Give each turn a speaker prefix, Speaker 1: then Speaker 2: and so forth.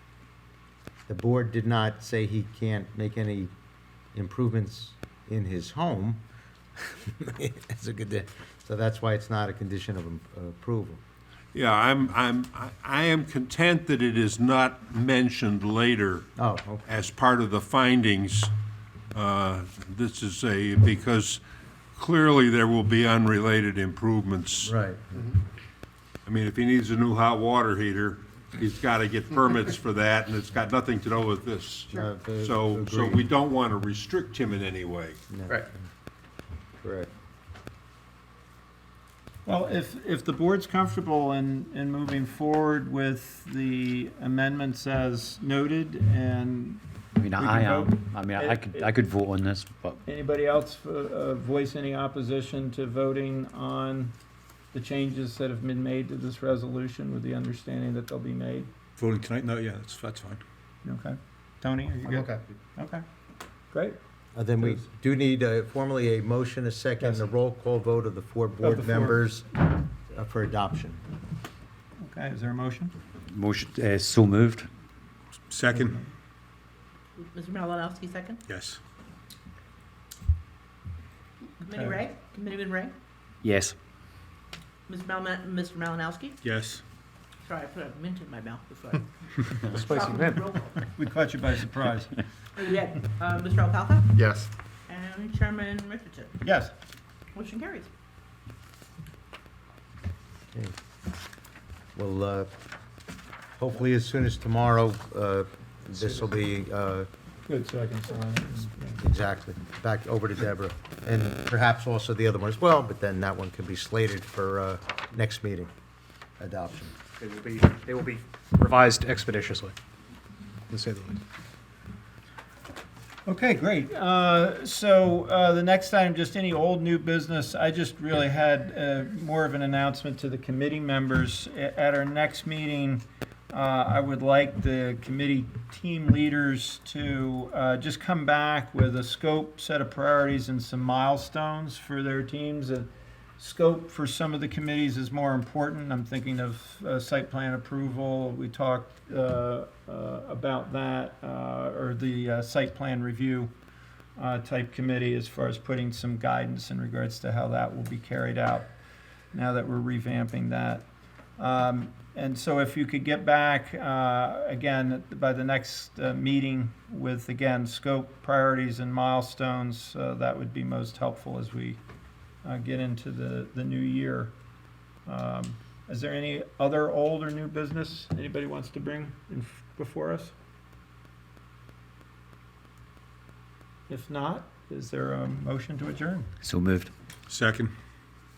Speaker 1: the board did not say he can't make any improvements in his home. That's a good, de- so that's why it's not a condition of um, approval.
Speaker 2: Yeah, I'm, I'm, I- I am content that it is not mentioned later
Speaker 1: Oh, okay.
Speaker 2: as part of the findings. Uh, This is a, because clearly there will be unrelated improvements.
Speaker 1: right.
Speaker 2: I mean, if he needs a new hot water heater, he's got to get permits for that, and it's got nothing to do with this.
Speaker 1: Sure. Uh,
Speaker 2: So, so
Speaker 1: agreed.
Speaker 2: we don't want to restrict him in any way.
Speaker 3: Right.
Speaker 1: Correct.
Speaker 4: Well, if, if the board's comfortable in, in moving forward with the amendments as noted, and
Speaker 5: I mean,
Speaker 4: can
Speaker 5: I
Speaker 4: vote.
Speaker 5: am, I mean, I could, I could vote on this, but
Speaker 4: anybody else uh, uh, voice any opposition to voting on the changes that have been made to this resolution with the understanding that they'll be made?
Speaker 6: Voting tonight? No, yeah, that's, that's fine.
Speaker 4: Okay. Tony, are you good? Okay. Great.
Speaker 1: Uh, Then we do need uh, formally a motion, a second,
Speaker 4: Yes.
Speaker 1: a roll call vote of the four
Speaker 4: the
Speaker 1: board
Speaker 4: four.
Speaker 1: members uh, for adoption.
Speaker 4: Okay, is there a motion?
Speaker 5: motion, uh, so moved.
Speaker 6: Second?
Speaker 7: Mr. Malinowski, second.
Speaker 6: Yes.
Speaker 7: Committee
Speaker 4: Okay.
Speaker 7: Ray, Committeeman Ray,
Speaker 5: Yes.
Speaker 7: Ms. Mal- Mr. Malinowski.
Speaker 6: Yes.
Speaker 7: Sorry, I put a mint in my mouth before.
Speaker 3: Spicy
Speaker 7: mint.
Speaker 4: We caught you by surprise.
Speaker 7: We had, uh, Mr. Alfalfa
Speaker 3: Yes.
Speaker 7: and Chairman Richardson.
Speaker 4: Yes.
Speaker 7: Motion carries.
Speaker 1: Okay. Well, uh, hopefully as soon as tomorrow, uh, this will be uh,
Speaker 4: Good, so I can sign it.
Speaker 1: Exactly. Back over to Deborah. And perhaps also the other one as well, but then that one can be slated for uh, next meeting, adoption.
Speaker 3: They will be, they will be revised expeditiously, to say the least.
Speaker 4: Okay, great. Uh, So uh, the next item, just any old new business, I just really had uh, more of an announcement to the committee members. A- At our next meeting, uh, I would like the committee team leaders to uh, just come back with a scope, set of priorities, and some milestones for their teams. And Scope for some of the committees is more important. I'm thinking of uh, site plan approval. We talked uh, uh, about that, uh, or the uh, site plan review uh, type committee as far as putting some guidance in regards to how that will be carried out now that we're revamping that. Um, And so if you could get back, uh, again, by the next uh, meeting with, again, scope, priorities, and milestones, uh, that would be most helpful as we uh, get into the, the new year. Um, Is there any other old or new business anybody wants to bring in f- before us? If not, is there a motion to adjourn?
Speaker 5: So moved.
Speaker 6: Second?